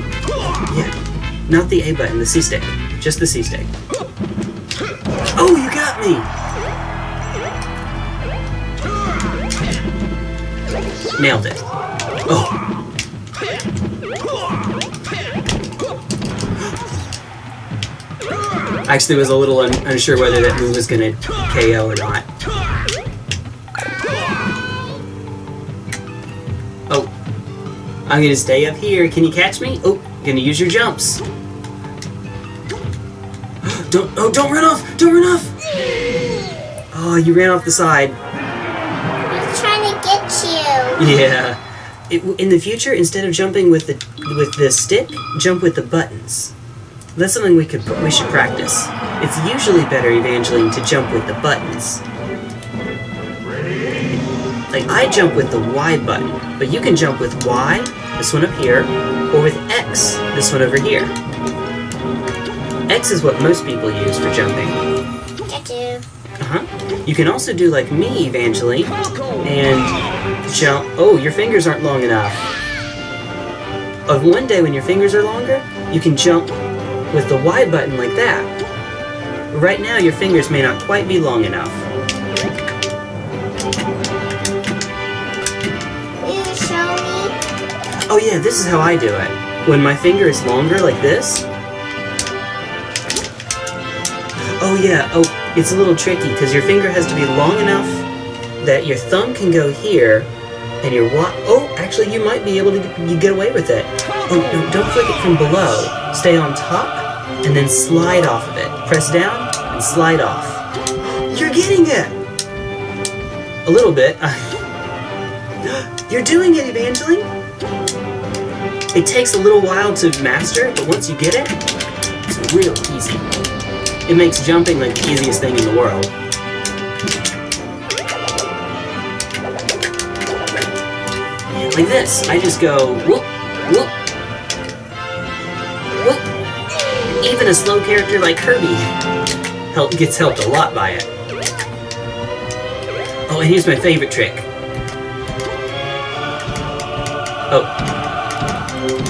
Yeah, not the A button, the C-stick. Just the C-stick. Oh, you got me! Nailed it. Oh. Actually, was a little un- unsure whether that move was gonna KO or not. Oh, I'm gonna stay up here. Can you catch me? Oh, gonna use your jumps. Don't, oh, don't run off! Don't run off! Oh, you ran off the side. I'm trying to get you. Yeah. It, in the future, instead of jumping with the with the stick, jump with the buttons. That's something we could we should practice. It's usually better, Evangeline, to jump with the buttons. Like I jump with the Y button, but you can jump with Y, this one up here, or with X, this one over here. X is what most people use for jumping. You. Uh-huh. You can also do like me, Evangeline, and jump. Oh, your fingers aren't long enough. Of one day when your fingers are longer, you can jump with the Y button like that. Right now, your fingers may not quite be long enough. You show me? Oh yeah, this is how I do it. when my finger is longer like this. Oh yeah, oh, it's a little tricky because your finger has to be long enough that your thumb can go here and your wa- Oh, actually, you might be able to you get away with it. Oh, no, don't flick it from below. Stay on top and then slide off of it. Press down and slide off. You're getting it! A little bit. You're doing it, Evangeline! It takes a little while to master, but once you get it, it's real easy. It makes jumping like the easiest thing in the world. Like this. I just go whoop, whoop, Even a slow character like Kirby help, gets helped a lot by it. Oh, and here's my favorite trick. Oh.